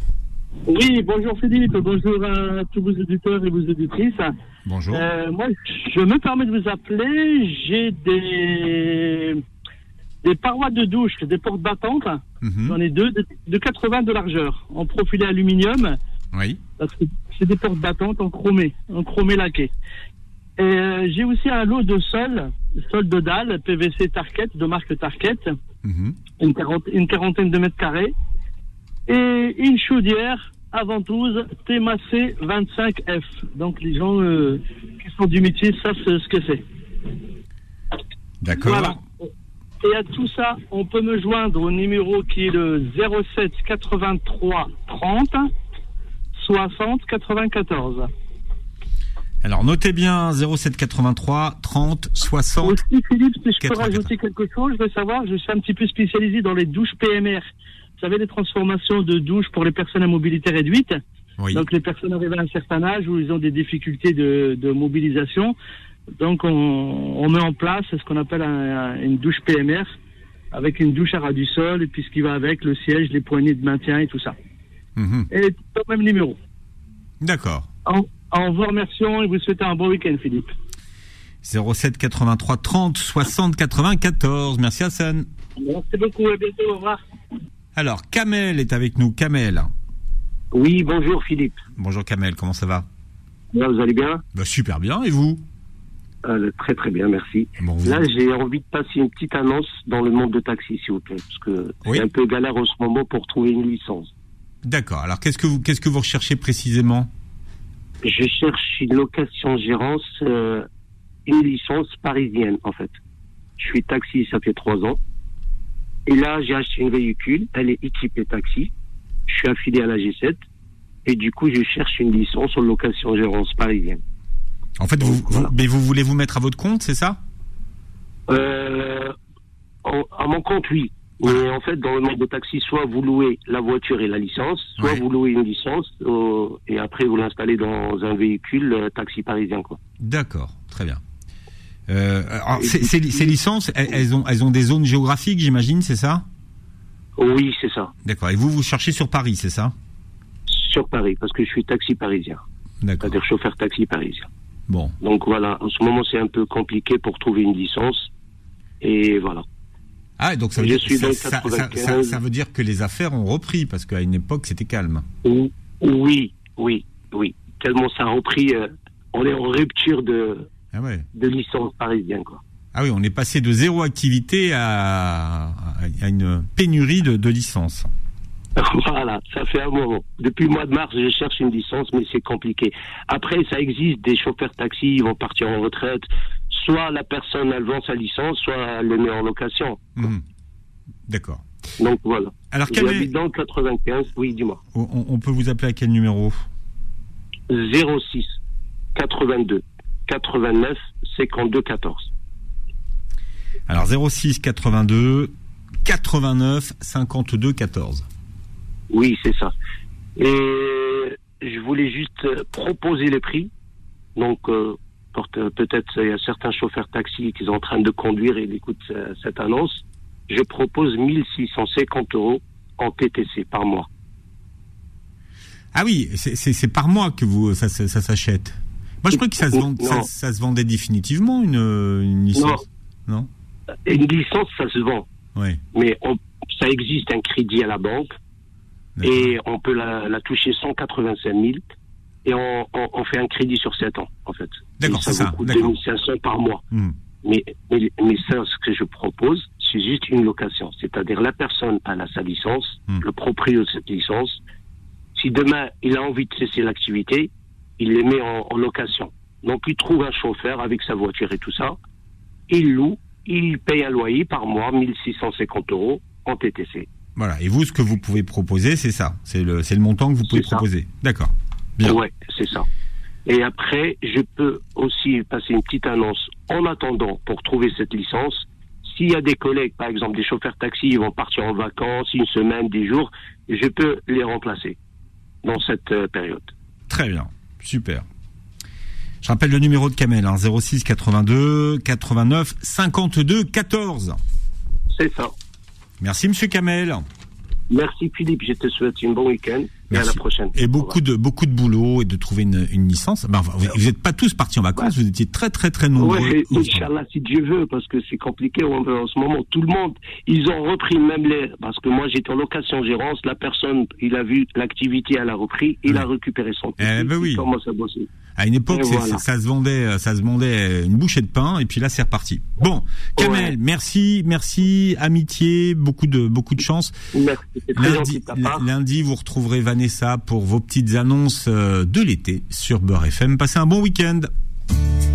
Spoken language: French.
Oui, bonjour Philippe, bonjour à tous vos auditeurs et vos auditrices. Bonjour. Euh, moi, je me permets de vous appeler. J'ai des, des parois de douche, des portes battantes. Mhm. J'en ai deux de, de 80 de largeur, en profilé aluminium. Oui. Parce que c'est des portes battantes en chromé, en chromé laqué. Et euh, j'ai aussi un lot de sol, sol de dalle, PVC Tarket, de marque Tarket, Mhm. une, quarante- une quarantaine de mètres carrés, et une chaudière à ventouse TMAC 25F. Donc les gens euh, qui sont du métier savent euh, ce ce que c'est. D'accord. Voilà. Et à tout ça, on peut me joindre au numéro qui est le 07 83 30 60 94. Alors, notez bien 07 83 30 60. Philippe, si je peux rajouter quelque chose, je veux savoir, je suis un petit peu spécialisé dans les douches PMR. Vous savez, les transformations de douches pour les personnes à mobilité réduite. Oui. Donc, les personnes arrivées à un certain âge où ils ont des difficultés de, de mobilisation. Donc, on, on met en place ce qu'on appelle un- un- une douche PMR avec une douche à ras du sol et puis ce qui va avec, le siège, les poignées de maintien et tout ça. Mhm. Et au même numéro. D'accord. En, en vous remerciant et vous souhaitant un bon week-end, Philippe. 07 83 30 60 94. Merci, Hassen. Merci beaucoup, à bientôt, au revoir. Alors, Kamel est avec nous. Kamel. Oui, bonjour Philippe. Bonjour, Kamel. Comment ça va Là, vous allez bien Bah, Super bien. Et vous Euh, Très très bien, merci. vous- Là, j'ai envie de passer une petite annonce dans le monde de taxi, s'il vous plaît, parce que Oui. c'est un peu galère en ce moment pour trouver une licence. D'accord. Alors, qu'est-ce que vous, qu'est-ce que vous recherchez précisément Je cherche une location-gérance, euh, une licence parisienne, en fait. Je suis taxi, ça fait trois ans. Et là, j'ai acheté une véhicule, elle est équipée taxi. Je suis affilié à la G7. Et du coup, je cherche une licence en location-gérance parisienne. En fait, vous, vous- mais vous voulez vous mettre à votre compte, c'est ça Euh, en- à mon compte, oui. Ah. Mais en fait, dans le monde de taxi, soit vous louez la voiture et la licence, soit vous louez une licence euh, et après vous l'installez dans un véhicule euh, taxi parisien. Quoi. D'accord. Très bien. Euh, alors, ces, ces- ces licences, elles, elles ont, elles ont des zones géographiques, j'imagine, c'est ça Oui, c'est ça. D'accord. Et vous, vous cherchez sur Paris, c'est ça sur Paris, parce que je suis taxi parisien. C'est-à-dire chauffeur taxi parisien. Bon. Donc voilà, en ce moment, c'est un peu compliqué pour trouver une licence. Et voilà. Ah, donc ça veut, Je dire, suis ça- dans le ça- ça- 95. ça- ça veut dire que les affaires ont repris, parce qu'à une époque, c'était calme. Ou- Oui, oui, oui. Tellement ça a repris. euh, on est en rupture de, Ah ouais. de licence parisienne, quoi. Ah oui, on est passé de zéro activité à, à une pénurie de, de licences. Voilà, ça fait un moment. Depuis le mois de mars, je cherche une licence, mais c'est compliqué. Après, ça existe, des chauffeurs taxi, ils vont partir en retraite. Soit la personne, elle vend sa licence, soit elle le met en location. Mhm. D'accord. Donc voilà. Alors, quel est- J'habite dans le 95, oui, dis-moi. On- On, on peut vous appeler à quel numéro 06 82 89 52 14. Alors 06 82 89 52 14. Oui, c'est ça. Et je voulais juste euh, proposer les prix. Donc, euh, pour- euh, peut-être euh, il y a certains chauffeurs taxi qui sont en train de conduire et ils écoutent euh, cette annonce. Je propose 1650 euros en TTC par mois. Ah oui, c'est- c'est c'est par mois que vous ça, ça- ça s'achète. Moi je crois que ça se, vend- Non. ça, ça se vendait définitivement une, une licence. Non. euh, Une licence, ça se vend. Oui. Mais on- ça existe un crédit à la banque et on peut la, la toucher 185 000 et on, on- on fait un crédit sur 7 ans, en fait. D'accord, Et c'est ça, vous coûte d'accord. 2500 par mois. Hmm. Mais, mais, mais ça, ce que je propose, c'est juste une location. C'est-à-dire la personne elle a sa licence, le propriétaire de cette licence. Si demain, il a envie de cesser l'activité, il les met en, en location. Donc, il trouve un chauffeur avec sa voiture et tout ça. Il loue, il paye un loyer par mois, 1650 euros en TTC. Voilà. Et vous, ce que vous pouvez proposer, c'est ça. C'est le, c'est le montant que vous pouvez C'est ça. proposer. D'accord. Bien. Ouais, c'est ça. Et après, je peux aussi passer une petite annonce en attendant pour trouver cette licence. S'il y a des collègues, par exemple des chauffeurs taxi, ils vont partir en vacances une semaine, dix jours, je peux les remplacer dans cette euh, période. Très bien. Super. Je rappelle le numéro de Kamel, hein, 06 82 89 52 14. C'est ça. Merci Monsieur Kamel. Merci Philippe, je te souhaite une bon week-end et à Merci. la prochaine. Et beaucoup de beaucoup de boulot et de trouver une, une licence. Ben, vous vous n'êtes pas tous partis en vacances, vous étiez très très très nombreux. Ouais, Inch'Allah, si Dieu veut, parce que c'est compliqué on veut en ce moment. Tout le monde, ils ont repris même les. Parce que moi, j'étais en location-gérance, la personne, il a vu l'activité, elle a repris, il a récupéré son titre. ben oui. Il commence à bosser. À une époque, Et c'est- voilà. c'est- ça se vendait, euh, ça se vendait une bouchée de pain, et puis là, c'est reparti. Bon, Kamel, merci, merci, amitié, beaucoup de, beaucoup de chance. Merci, c'est très gentil Lundi, de ta part. lundi, vous retrouverez Vanessa pour vos petites annonces euh, de l'été sur Beurre FM. Passez un bon week-end.